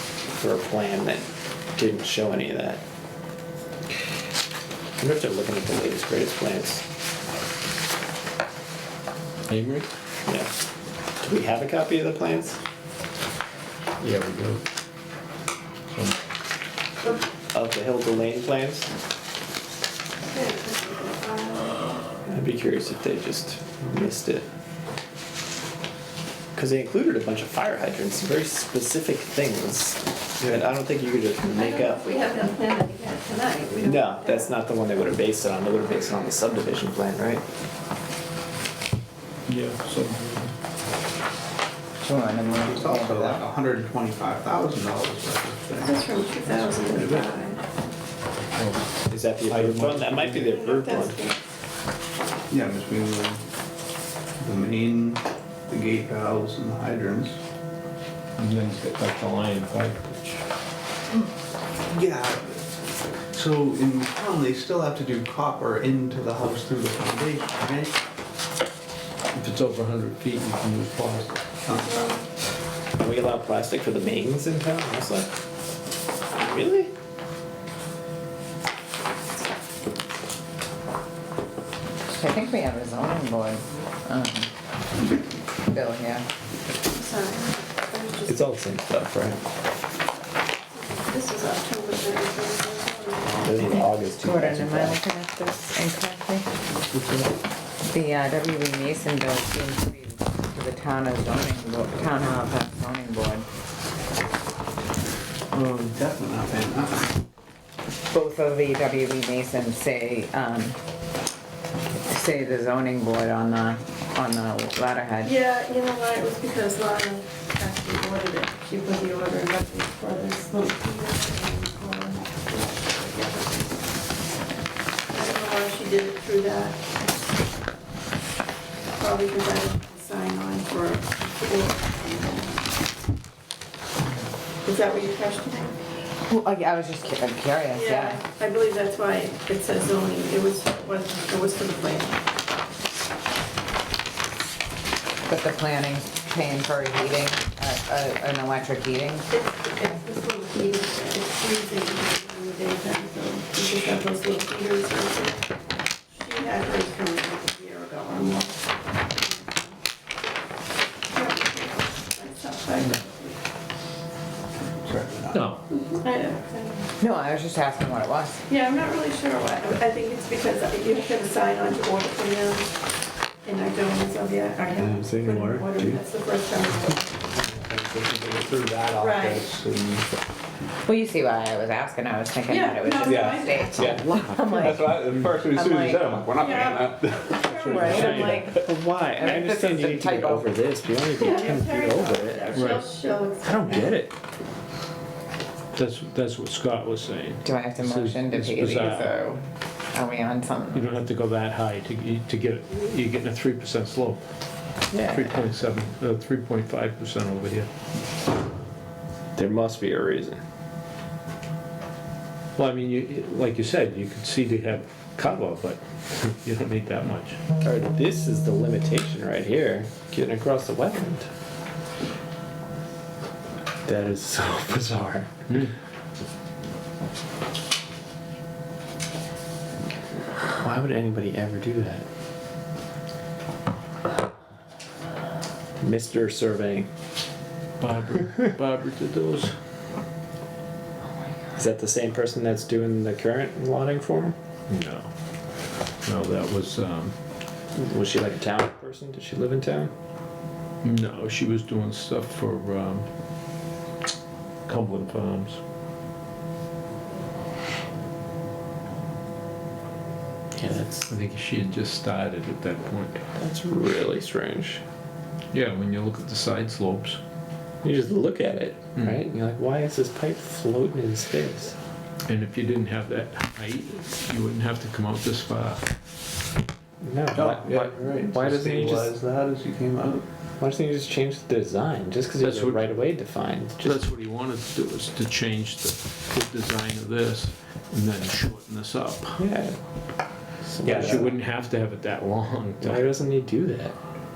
for a plan that didn't show any of that. I wonder if they're looking at the latest greatest plans. Amory? Yeah. Do we have a copy of the plans? Yeah, we do. Of the Hill to Lane plans? I'd be curious if they just missed it. Because they included a bunch of fire hydrants, very specific things that I don't think you could just I make don't know up. if we have that plan that we had tonight. We don't- No, that's not the one they would have based it on. They would have based it on the subdivision plan, right? Yeah, so. Sure, and then we'll- It's also like hundred and twenty-five thousand dollars worth of This is from things. 2005. Is that the approved one? That might be the approved one. Yeah, between the, the main, the gate valves and the hydrants. And then it's got like the lion pipe, which, Yeah. So in town, they still have to do copper into the house through the foundation, right? if it's over hundred feet, you can use plastic. Uh, Can we allow plastic for the mains in town? I was like, really? I think we have a zoning board, um, bill here. Sorry. It's all the same stuff, right? This is October 31st. This is August Jordan, am I 2005. looking at this incorrectly? The uh, W.E. Mason bill seems to be to the town of zoning board, town of uh, zoning board. Oh, definitely not paying that. Both of the W.E. Mason say, um, say the zoning board on the, on the letterhead. Yeah, you know why? It was because Lana actually ordered it. She put the order in Buckley's for this little piece. and, um, I don't know why she did it through that. Probably because I didn't sign on for it. Is that what you're questioning? Well, I I was just cu- I'm curious, yeah. I believe that's why it says zoning. It was, was- it was for the plan. But the planning paying for heating, uh, uh, an electric heating. It's, it's this little heater, it's freezing in the daytime, so you just have those little heaters or something. She had hers from like a year ago or more. Certainly not. No, I don't, No, I was just asking what it was. yeah, I'm not really sure why. I think it's because you have to sign on to order from them. And I don't, so yeah, I I'm have. saying Mm, order, too. That's the first time. Through that Right. office and. Well, you see why I was asking, I was thinking that it was Yeah, just no, a I- mistake. Yeah. I'm like, That's why, the first, as soon as you said, it, I'm like, we're not paying that. right, I'm like, But why? I And I think this understand is you a need to get typo. over this, but you only Yeah, get ten Terry feet over knows. it. She'll, Right. she'll. I don't get it. that's, that's what Scott was saying. do I have to This is- motion to it's pay these, bizarre. or are we on You something? don't have to go that high to, to get, it. you're getting a three percent slope, three Yeah. point seven, uh, three point five percent over here. There must be a reason. Well, I mean, you, like you said, you could see they have cover, but you don't need that much. Or this is the limitation right here, getting across the wetland. That is so bizarre. Why would anybody ever do that? Mr. Surveying, Barbara, Barbara did those. is that the same person that's doing the current lotting form? No. No, that was, um, Was she like a town person? Did she live in town? no, she was doing stuff for, um, Cumberland Farms. Yeah, that's I think she had just started at that point. that's really strange. Yeah, when you look at the side slopes. You just look at it, Mm. right? And you're like, why is this pipe floating in space? And if you didn't have that height, you wouldn't have to come out this far. No. Oh, why, Oh, why, why doesn't he just Realize that as you came out. why doesn't he just change the design? Just because That's it's what- right away defined. Just That's what he wanted to do, was to change the, the design of this and then shorten this up. yeah. So Yeah, why she doesn't- wouldn't have to have it that long. to- Why doesn't he do that?